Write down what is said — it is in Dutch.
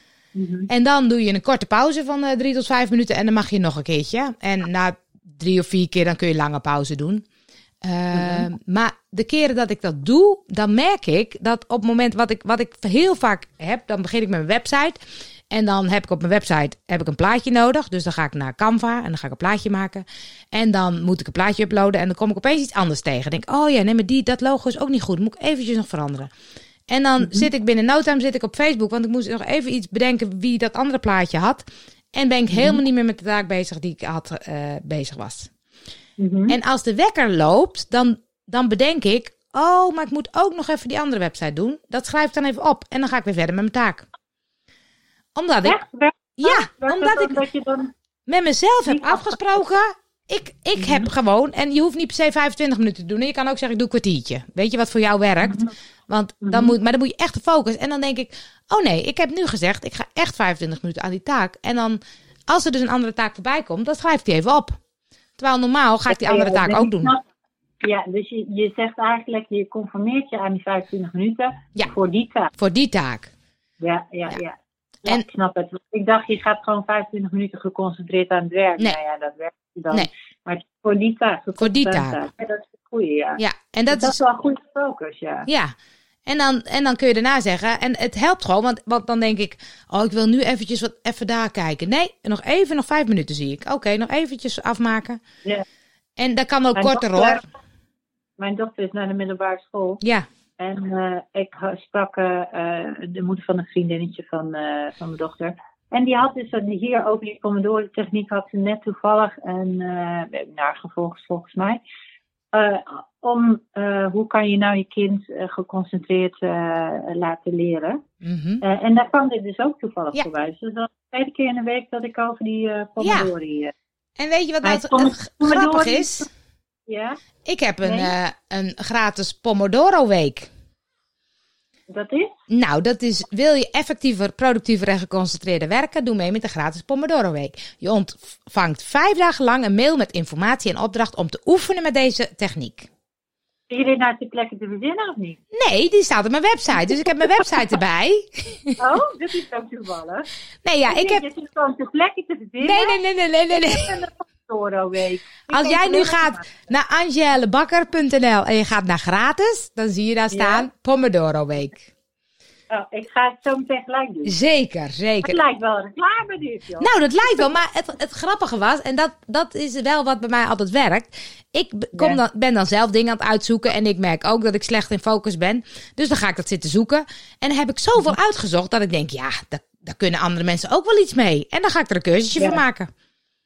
Mhm. En dan doe je een korte pauze van eh, drie tot vijf minuten en dan mag je nog een keertje. En na drie of vier keer dan kun je lange pauze doen. Uh, Maar de keren dat ik dat doe, dan merk ik dat op het moment wat ik, wat ik heel vaak heb, dan begin ik met mijn website. En dan heb ik op mijn website heb ik een plaatje nodig. Dus dan ga ik naar Canva en dan ga ik een plaatje maken. En dan moet ik een plaatje uploaden. En dan kom ik opeens iets anders tegen. Dan denk ik, oh ja, nee, maar die, dat logo is ook niet goed. Moet ik eventjes nog veranderen. En dan zit ik binnen no time zit ik op Facebook. Want ik moest nog even iets bedenken wie dat andere plaatje had. En ben ik helemaal niet meer met de taak bezig die ik had eh, bezig was. Mhm. En als de wekker loopt, dan, dan bedenk ik... Oh, maar ik moet ook nog even die andere website doen. Dat schrijf ik dan even op. En dan ga ik weer verder met mijn taak. Omdat ik... Echt? Ja? Werkt omdat dat ik dat je dan... met mezelf heb afgesproken. Ik, ik Mhm. heb gewoon, en je hoeft niet per se 25 minuten te doen. En je kan ook zeggen, ik doe een kwartiertje. Weet je wat voor jou werkt? Want dan Mhm. moet, maar dan moet je echt de focus. En dan denk ik, oh nee, ik heb nu gezegd, ik ga echt 25 minuten aan die taak. En dan, als er dus een andere taak voorbij komt, dan schrijf ik die even op. Terwijl normaal ga ik die andere taak nee, ook doen. Ja, dus je, je zegt eigenlijk, je conformeert je aan die 25 minuten Ja. voor die taak. Voor die taak. Ja, ja, Ja. ja. En- En, ik snap het. Ik dacht, je gaat gewoon 25 minuten geconcentreerd aan het werk. Nee. Nou ja, dat werkt dan. Nee. Maar het voor die taak. Voor die taak. Ja, dat is een goeie, ja. Ja, en dat dat is is wel een goede focus, ja. Ja. En dan, en dan kun je daarna zeggen, en het helpt gewoon, want, want dan denk ik, oh, ik wil nu eventjes wat even daar kijken. Nee, nog even, nog vijf minuten zie ik. Oké, nog eventjes afmaken. Ja. En dat kan ook Mijn korter dochter- hoor. Mijn dochter is naar de middelbare school. Ja, En eh, ik sprak eh, de moeder van een vriendinnetje van, eh, van mijn dochter. En die had dus hier over die Pomodoro techniek had ze net toevallig een webinar gevolgd volgens mij. Eh, om eh, hoe kan je nou je kind eh, geconcentreerd laten leren. mhm. En daar kwam dit dus ook toevallig Ja. voorbij. Dus dat is de tweede keer in de week dat ik over die Pomodoro... Ja. En weet je wat nou grappig is- ja, Ik heb een, Nee? een gratis Pomodoro week. Dat is? Nou, dat is, wil je effectiever, productiever en geconcentreerder werken? Doe mee met de gratis Pomodoro Week. Je ontvangt vijf dagen lang een mail met informatie en opdracht om te oefenen met deze techniek. Zie je dit nou ter plekke te verzinnen of niet? Nee, die staat op mijn website. Dus ik heb mijn website erbij. Oh, dat is ook toevallig. Nee, ja, ik heb... Je zit gewoon ter plekke te verzinnen. Nee, nee, nee, nee, nee, nee. Pomodoro week. Als jij nu gaat naar angelebakker.nl en je gaat naar gratis, dan zie je daar staan Pomodoro Week. Oh, ik ga het zo meteen gelijk doen. Zeker, Het zeker. lijkt wel reclame dit, joh. Nou, dat lijkt wel, maar het, het grappige was, en dat, dat is wel wat bij mij altijd werkt. Ik kom Ja. dan, ben dan zelf dingen aan het uitzoeken en ik merk ook dat ik slecht in focus ben. Dus dan ga ik dat zitten zoeken. En dan heb ik zoveel uitgezocht dat ik denk, ja, daar, daar kunnen andere mensen ook wel iets mee. En dan ga ik er een cursusje Ja. van maken.